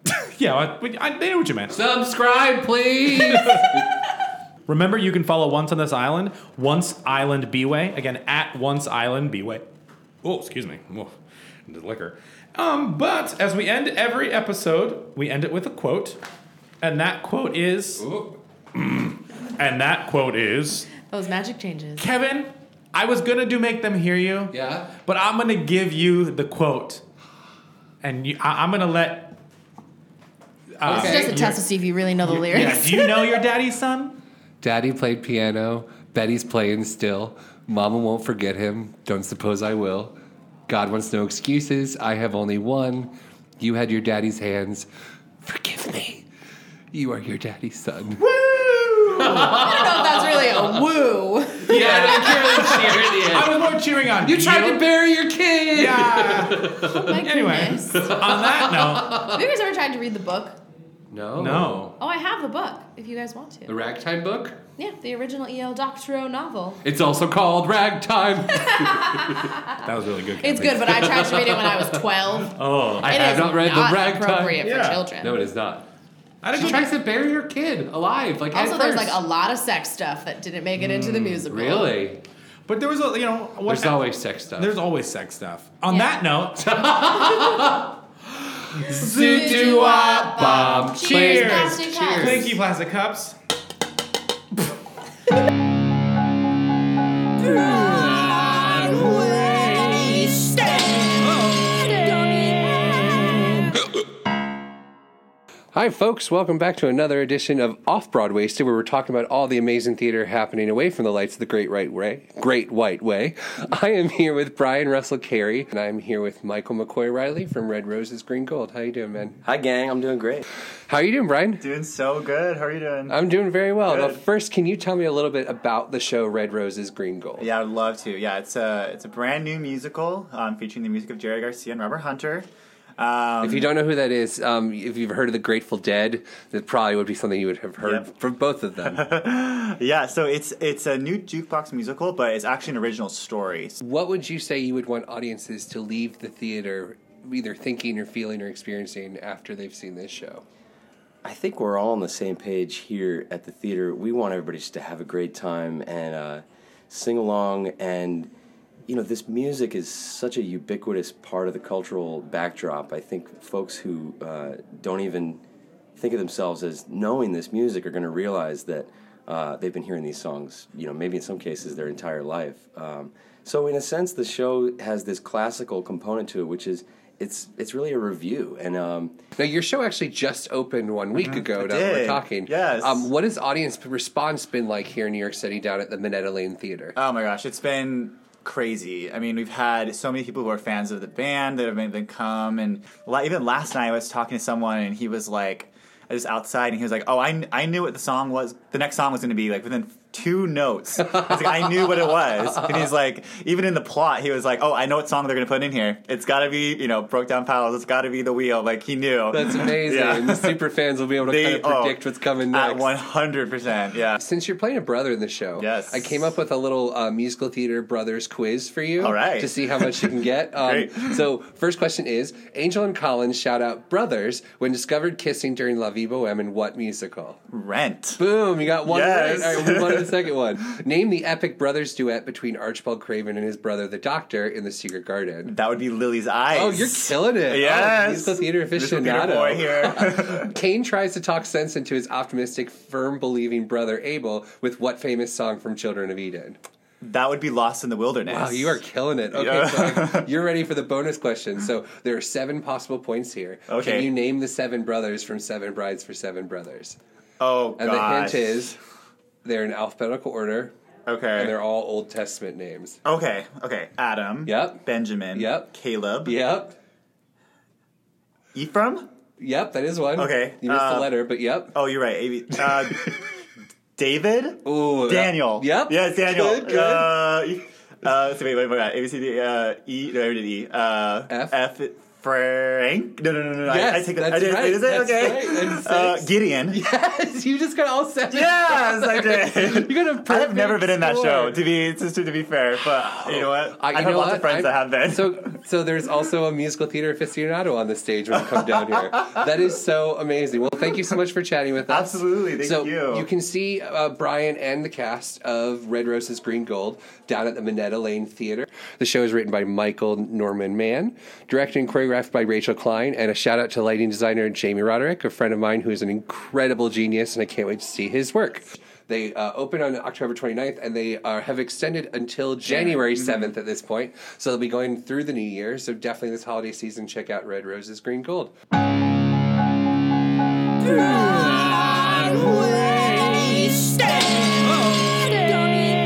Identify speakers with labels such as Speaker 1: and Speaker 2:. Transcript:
Speaker 1: yeah, I, I, they know what you meant.
Speaker 2: Subscribe, please.
Speaker 1: Remember, you can follow Once on This Island, Once Island B-Way, again, at Once Island B-Way. Oh, excuse me. Whoa, the liquor. Um, but as we end every episode, we end it with a quote. And that quote is... and that quote is...
Speaker 3: Those magic changes.
Speaker 1: Kevin, I was gonna do make them hear you.
Speaker 2: Yeah.
Speaker 1: But I'm gonna give you the quote, and you, I, I'm gonna let. uh,
Speaker 3: It's just a
Speaker 1: your-
Speaker 3: test to see if you really know the lyrics.
Speaker 1: Yeah, do you know your daddy's son?
Speaker 2: Daddy played piano. Betty's playing still. Mama won't forget him. Don't suppose I will. God wants no excuses. I have only one. You had your daddy's hands. Forgive me. You are your daddy's son.
Speaker 3: I don't know if that's really a woo.
Speaker 2: Yeah, I didn't really cheer at the end.
Speaker 1: I was more cheering on
Speaker 2: You tried to bury your kid.
Speaker 1: Yeah.
Speaker 3: My
Speaker 1: anyway,
Speaker 3: goodness.
Speaker 1: on that note.
Speaker 3: Have you guys ever tried to read the book?
Speaker 2: No.
Speaker 1: No.
Speaker 3: Oh, I have the book. If you guys want to.
Speaker 2: The ragtime book?
Speaker 3: Yeah, the original E.L. Doctorow novel.
Speaker 2: It's also called ragtime.
Speaker 1: that was really good.
Speaker 3: It's good, but I tried to read it when I was 12.
Speaker 2: Oh, I
Speaker 3: It
Speaker 2: have
Speaker 3: is
Speaker 2: not read
Speaker 3: not
Speaker 2: the ragtime.
Speaker 3: appropriate for Yeah. children.
Speaker 2: No, it is not.
Speaker 1: I
Speaker 2: she tries to bury her kid alive. Like
Speaker 3: Also,
Speaker 2: head
Speaker 3: there's
Speaker 2: first. Mm,
Speaker 3: like a lot of sex stuff that didn't make it into the musical.
Speaker 2: really.
Speaker 1: But there was a you know what
Speaker 2: There's always sex stuff.
Speaker 1: There's always sex stuff. On that note,
Speaker 2: Zoot-doo-wop-bop.
Speaker 1: Cheers.
Speaker 2: Plastic cups.
Speaker 1: Thank you, plastic cups.
Speaker 2: Hi, folks. Welcome back to another edition of Off Broadway, where we're talking about all the amazing theater happening away from the lights of the Great Right Way, Great White Way. I am here with Brian Russell Carey, and I'm here with Michael McCoy Riley from Red Roses Green Gold. How you doing, man?
Speaker 4: Hi, gang. I'm doing great.
Speaker 2: How you doing, Brian?
Speaker 4: Doing so good. How are you doing?
Speaker 2: I'm doing very well. Now,
Speaker 4: Good.
Speaker 2: first, can you tell me a little bit about the show Red Roses Green Gold?
Speaker 4: Yeah, I'd love to. Yeah, it's a it's a brand new musical um, featuring the music of Jerry Garcia and Robert Hunter. Um,
Speaker 2: If you don't know who that is, um, if you've heard of the Grateful Dead, that probably would be something you would have heard from both of them.
Speaker 4: yeah, so it's it's a new jukebox musical, but it's actually an original story.
Speaker 2: What would you say you would want audiences to leave the theater either thinking or feeling or experiencing after they've seen this show?
Speaker 5: I think we're all on the same page here at the theater. We want everybody just to have a great time and uh, sing along. And, you know, this music is such a ubiquitous part of the cultural backdrop. I think folks who uh, don't even think of themselves as knowing this music are going to realize that uh, they've been hearing these songs, you know, maybe in some cases their entire life. Um, so, in a sense, the show has this classical component to it, which is. It's, it's really a review and um,
Speaker 2: now your show actually just opened one
Speaker 4: Mm-hmm.
Speaker 2: week ago.
Speaker 5: Mm-hmm. It
Speaker 2: Now that we're
Speaker 5: did.
Speaker 2: talking. Yes. Um, what has audience response been like here in New York City, down at the Minetta Lane Theater?
Speaker 4: Oh my gosh, it's been crazy. I mean, we've had so many people who are fans of the band that have been been come, and la- even last night I was talking to someone and he was like, I was outside and he was like, "Oh, I, kn- I knew what the song was. The next song was going to be like within two notes. I was like, I knew what it was." And he's like, even in the plot, he was like, "Oh, I know what song they're going to put in here. It's got to be you know broke down pals. It's got to be the wheel." Like he knew.
Speaker 2: That's amazing. The super fans will be able to kind
Speaker 4: oh,
Speaker 2: of predict what's coming next.
Speaker 4: One hundred percent. Yeah.
Speaker 2: Since you're playing a brother in the show, yes, I came up with a little uh, musical theater brothers quiz for you.
Speaker 4: All right.
Speaker 2: to see how much you can get. Um,
Speaker 4: Great.
Speaker 2: So first question is: Angel and Colin shout out brothers when discovered kissing during La Vie Boheme in what musical?
Speaker 4: Rent.
Speaker 2: Boom! You got one
Speaker 4: Yes.
Speaker 2: right. All right, move on to the second one. Name the epic brothers duet between Archibald Craven and his brother, the Doctor, in the Secret Garden.
Speaker 4: That would be Lily's Eyes.
Speaker 2: Oh, you're killing it!
Speaker 4: Yes.
Speaker 2: oh, musical theater
Speaker 4: Musical
Speaker 2: aficionado.
Speaker 4: theater boy here.
Speaker 2: Kane tries to talk sense into his optimistic, firm believing brother Abel with what famous song from Children of Eden?
Speaker 4: That would be Lost in the Wilderness.
Speaker 2: Wow, you are killing it. Okay,
Speaker 4: Yeah.
Speaker 2: so like, you're ready for the bonus question. So there are seven possible points here. Can
Speaker 4: Okay.
Speaker 2: you name the seven brothers from Seven Brides for Seven Brothers?
Speaker 4: Oh,
Speaker 2: And
Speaker 4: gosh.
Speaker 2: the hint is they're in alphabetical order.
Speaker 4: Okay.
Speaker 2: And they're all Old Testament names.
Speaker 4: Okay, okay. Adam. Yep. Benjamin. Yep. Caleb.
Speaker 2: Yep.
Speaker 4: Ephraim?
Speaker 2: Yep, that is one.
Speaker 4: Okay.
Speaker 2: You missed the letter, but yep.
Speaker 4: Oh, you're right. AB. Uh, David?
Speaker 2: Ooh.
Speaker 4: Daniel.
Speaker 2: Yep.
Speaker 4: Yes, Daniel.
Speaker 2: Good, good.
Speaker 4: Uh, E- uh, so wait, wait, wait. A, B, C, D, uh, E. No, I did E. Uh, F. F. Frank? No, no, no, no. I-
Speaker 2: Yes,
Speaker 4: I, take that.
Speaker 2: that's
Speaker 4: I did,
Speaker 2: right.
Speaker 4: Is it?
Speaker 2: That's
Speaker 4: okay.
Speaker 2: right. And
Speaker 4: Uh,
Speaker 2: six.
Speaker 4: Gideon.
Speaker 2: Yes, you just got all seven.
Speaker 4: Yes, I did.
Speaker 2: You got a perfect
Speaker 4: I've never been in that show,
Speaker 2: score.
Speaker 4: to be to, to be fair, but you know what?
Speaker 2: I-
Speaker 4: I've
Speaker 2: you
Speaker 4: had
Speaker 2: know
Speaker 4: lots
Speaker 2: what?
Speaker 4: of friends
Speaker 2: I'm-
Speaker 4: that have been.
Speaker 2: So, so there's also a musical theater aficionado on the stage when you come down here. That is so amazing. Well, thank you so much for chatting with us.
Speaker 4: Absolutely, thank
Speaker 2: so
Speaker 4: you.
Speaker 2: You can see uh, Brian and the cast of Red Roses Green Gold down at the Minetta Lane Theater. The show is written by Michael Norman Mann, directed and choreographed by Rachel Klein, and a shout out to lighting designer Jamie Roderick, a friend of mine who is an incredible genius, and I can't wait to see his work. They uh, open on October 29th, and they are, have extended until January
Speaker 6: Mhm.
Speaker 2: 7th at this point. So they'll be going through the new year. So definitely this holiday season, check out Red Roses Green Gold.